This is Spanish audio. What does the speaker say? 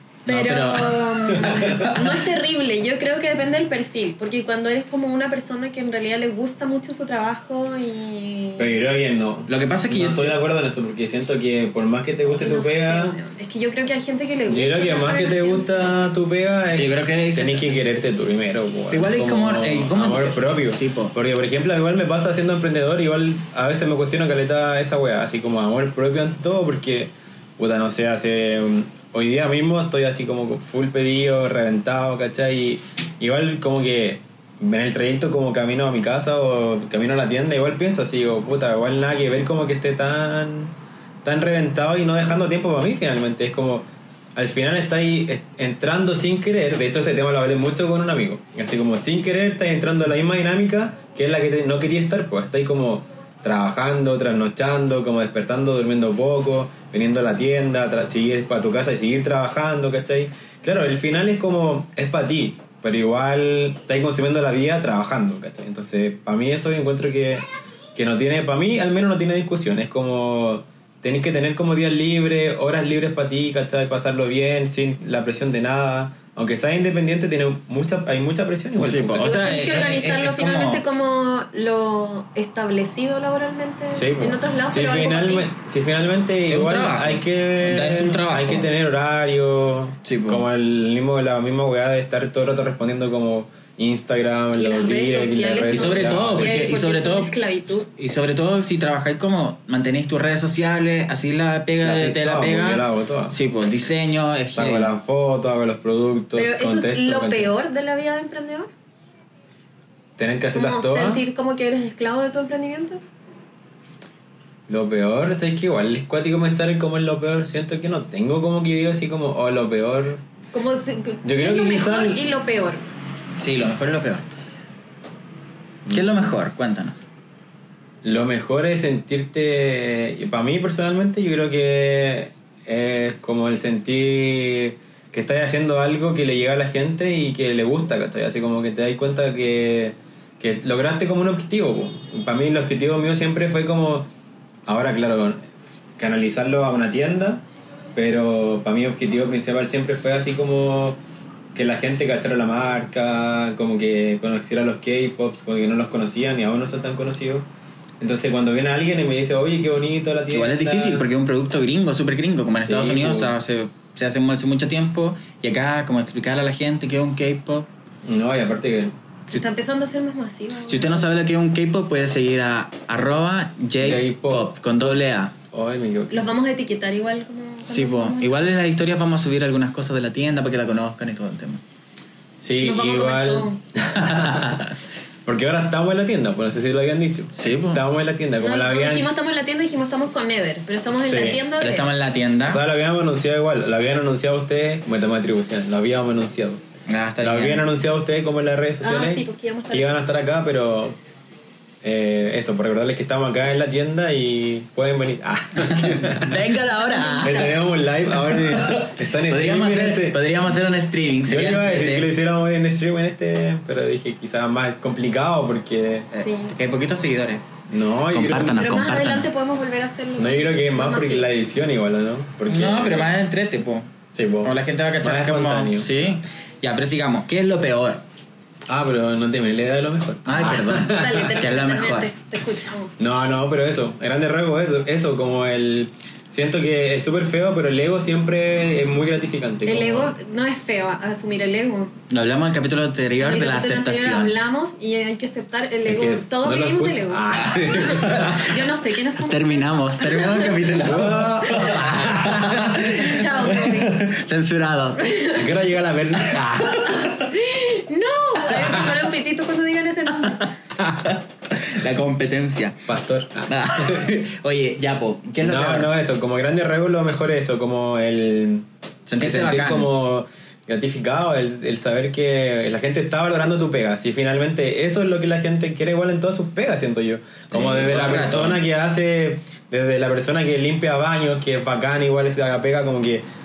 Pero, pero- no es terrible, yo creo que depende del perfil, porque cuando eres como una persona que en realidad le gusta mucho su trabajo y... Pero yo creo que no. Lo que pasa es que No yo- estoy de acuerdo en eso, porque siento que por más que te guste No tu sé, pega, weón. es que yo creo que hay gente que le yo gusta. creo que trabajar más que en te agencia. gusta tu pega, es Yo creo que es- tenés que quererte tú primero. po, Igual es como- eh, ¿cómo- amor propio. Sí, po. Porque, por ejemplo, igual me pasa siendo emprendedor, igual a veces me cuestiono caleta esa wea, así como amor propio en todo, porque, puta, no sé, hace. um, Hoy día mismo estoy así como con full pedido, reventado, ¿cachai? Y igual como que en el trayecto como camino a mi casa o camino a la tienda, igual pienso así, digo, puta, igual nada que ver como que esté tan, tan reventado y no dejando tiempo para mí finalmente. Es como, al final estáis est- entrando sin querer, de hecho este tema lo hablé mucho con un amigo, así como sin querer estáis entrando en la misma dinámica que es la que te- no quería estar, pues estáis como trabajando, trasnochando, como despertando, durmiendo poco, viniendo a la tienda, tra- seguir para tu casa y seguir trabajando, ¿cachai? Claro, el final es como, es para ti, pero igual estáis consumiendo la vida trabajando, ¿cachai? Entonces, para mí eso yo encuentro que, que no tiene, para mí al menos no tiene discusión, es como tenéis que tener como días libres, horas libres para ti, ¿cachai? Pasarlo bien, sin la presión de nada. Aunque seas independiente, tiene mucha, hay mucha presión igual. Sí, po, po. ¿cachai? O sea, Tienes que es- es- organizarlo es como- finalmente como... lo establecido laboralmente Sí, po. en otros lados. si, pero algo para ti. finalmente, si finalmente Es un igual trabajo. hay que Es un trabajo. hay que tener horario, Sí, po. como el mismo la misma weá de estar todo el rato respondiendo como Instagram, Y las los redes días, sociales Y sobre Ya, todo, sí, porque, y porque sobre es todo, una esclavitud. y sobre todo si trabajáis como mantenéis tus redes sociales, así la pega Sí, de así te la todo, porque la pega. hago toda. Sí, pues diseño, es Hago las fotos, hago los productos, Pero eso es contesto, lo ¿cachai? peor de la vida de emprendedor. Tener que hacerlas Como todas. sentir como que eres esclavo de tu emprendimiento. Lo peor, es que igual es cuático pensar en cómo es lo peor. Siento que no tengo como que digo así como, oh, lo peor. Como si- que creo es lo que mejor quizá- y lo peor. Sí, lo mejor es lo peor. ¿Qué es lo mejor? Cuéntanos. Lo mejor es sentirte. y Para mí personalmente, yo creo que es como el sentir que estás haciendo algo que le llega a la gente y que le gusta, ¿cachai? Así como que te das cuenta que, que lograste como un objetivo. Para mí, el objetivo mío siempre fue como. Ahora, claro, canalizarlo a una tienda, pero para mí, el objetivo principal siempre fue así como. que la gente cachara la marca, como que conociera los K-pops, como que no los conocían y aún no son tan conocidos. Entonces cuando viene alguien y me dice, oye, qué bonito la tienda. Igual es difícil porque es un producto gringo, súper gringo, como en Sí, Estados Unidos pues. hace- se hace hace mucho tiempo y acá como explicar a la gente que es un K-pop. No, y aparte que... Se Si- está empezando a ser más masivo. Si usted no sabe lo que es un K-pop, puede seguir a arroba J-pop J-pop. con doble A. Ay, me equivoqué. Los vamos a etiquetar igual como... cuando Sí, po. hacemos- Igual en las historias vamos a subir algunas cosas de la tienda para que la conozcan y todo el tema. Sí, Nos vamos a comer igual... todo. Porque ahora estamos en la tienda, pues no sé si lo habían dicho. Sí, pues. Estamos en la tienda, como No, la no habían... dijimos estamos en la tienda, dijimos estamos con Eder, pero estamos en Sí, la tienda Pero de- estamos en la O tienda. sea, lo habíamos anunciado igual, lo habían anunciado ustedes, me tomé atribución, lo habíamos anunciado. Ah, está Lo habían bien. anunciado ustedes como en las redes Ah, sociales. sí, porque íbamos a estar que iban a estar acá, pero eh, eso, por recordarles que estamos acá en la tienda y pueden venir. Ah, Venga ahora. que tenemos un live ahora están en Podríamos streaming hacer, este- podríamos hacer un streaming. Yo sería iba a decir entrete. que lo hiciéramos en stream en este, pero dije quizás más complicado porque Eh, Sí. Que hay poquitos seguidores. no, yo creo, Compártanos. no, Pero más compartan. adelante podemos volver a hacerlo. yo creo que es más porque masivo. la edición igual, ¿o ¿no? Porque, No, pero más entrete, po. sí, po. Como la gente va a cachar Más como... espontáneo. Sí. Ya, pero sigamos. ¿Qué es lo peor? Ah, pero no te me le da lo mejor. Ay, perdón. Dale, te, que es lo te- mejor. te- te escuchamos. No, no, pero eso, grande rasgo eso, eso como el siento que es súper feo, pero el ego siempre es muy gratificante. el como- ego no es feo, a- asumir el ego. Lo hablamos en el capítulo anterior En de el la capítulo anterior aceptación. hablamos y hay que aceptar el es ego. que Todos no lo vivimos del escucho. ego. Ah. Yo no sé quiénes somos. Terminamos, terminamos el capítulo. Chao, Toby. Censurado. ¿A qué hora llega la verna? Ah. No, güey, me un pitito cuando digan ese nombre. La competencia. Pastor. Ah. Nada. Oye, ya, po. ¿Qué es lo no, peor? no, este eso, como grande rasgo lo mejor es eso, como el Sentirse el sentir bacán. como gratificado, el, el saber que la gente está valorando tu pega. Si finalmente eso es lo que la gente quiere igual en todas sus pegas, siento yo. Como Sí, desde todo la el rato. persona que hace, desde la persona que limpia baños, que es bacán, igual es la pega como que,